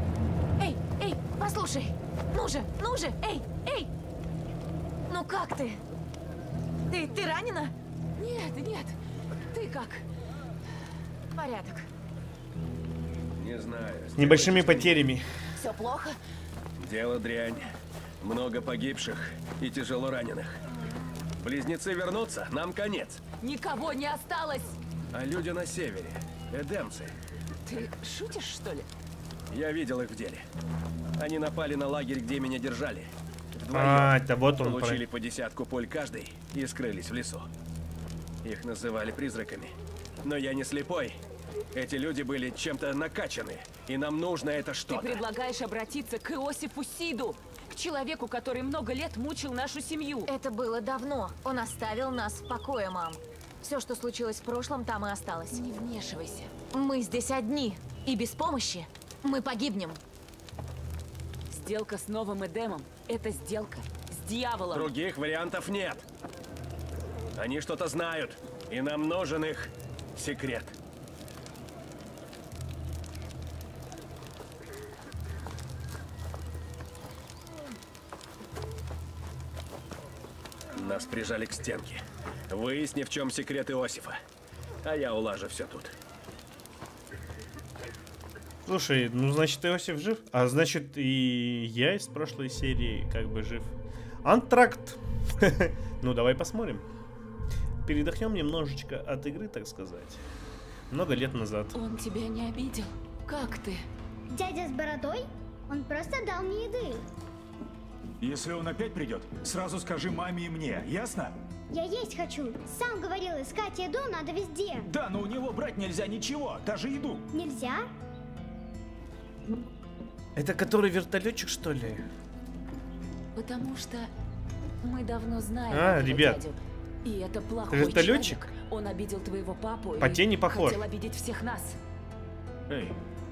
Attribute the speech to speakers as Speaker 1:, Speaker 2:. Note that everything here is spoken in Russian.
Speaker 1: Небольшими потерями.
Speaker 2: Все плохо?
Speaker 3: Дело дрянь. Много погибших и тяжело раненых. Близнецы вернутся, нам конец.
Speaker 2: Никого не осталось!
Speaker 3: А люди на севере, эдемцы,
Speaker 2: Ты шутишь, что ли?
Speaker 3: я видел их в деле. Они напали на лагерь, где меня держали. Вдвоем.
Speaker 1: А, это вот он.
Speaker 3: Получили по десятку пуль каждый и скрылись в лесу. Их называли призраками. Но я не слепой. Эти люди были чем-то накачаны, и нам нужно это
Speaker 4: Ты
Speaker 3: что-то.
Speaker 4: предлагаешь обратиться к Иосифу Сиду, к человеку, который много лет мучил нашу семью.
Speaker 2: Это было давно. Он оставил нас в покое, мам. Все, что случилось в прошлом, там и осталось.
Speaker 4: Не вмешивайся.
Speaker 2: Мы здесь одни, и без помощи мы погибнем.
Speaker 4: Сделка с новым Эдемом — это сделка с дьяволом.
Speaker 3: Других вариантов нет. Они что-то знают, и нам нужен их секрет. Нас прижали к стенке. Выясни, в чем секрет Иосифа. А я улажу все тут.
Speaker 1: Слушай, ну значит Иосиф жив, а значит и я из прошлой серии как бы жив. Антракт. Ну давай посмотрим. Передохнем немножечко от игры, так сказать. Много лет назад.
Speaker 4: Он тебя не обидел. Как ты?
Speaker 5: Дядя с бородой? Он просто дал мне еды.
Speaker 6: Если он опять придет, сразу скажи маме и мне, ясно?
Speaker 5: Я есть хочу. Сам говорил, искать еду надо везде.
Speaker 6: Да, но у него брать нельзя ничего, даже еду.
Speaker 5: Нельзя?
Speaker 1: Это который вертолетчик, что ли?
Speaker 4: Потому что мы давно знаем
Speaker 1: А, ребят.
Speaker 4: дядю. И это плохой
Speaker 1: вертолетчик?
Speaker 4: человек. Он обидел твоего папу
Speaker 1: По
Speaker 4: и
Speaker 1: тени похож.
Speaker 4: хотел обидеть всех нас.
Speaker 6: Эй,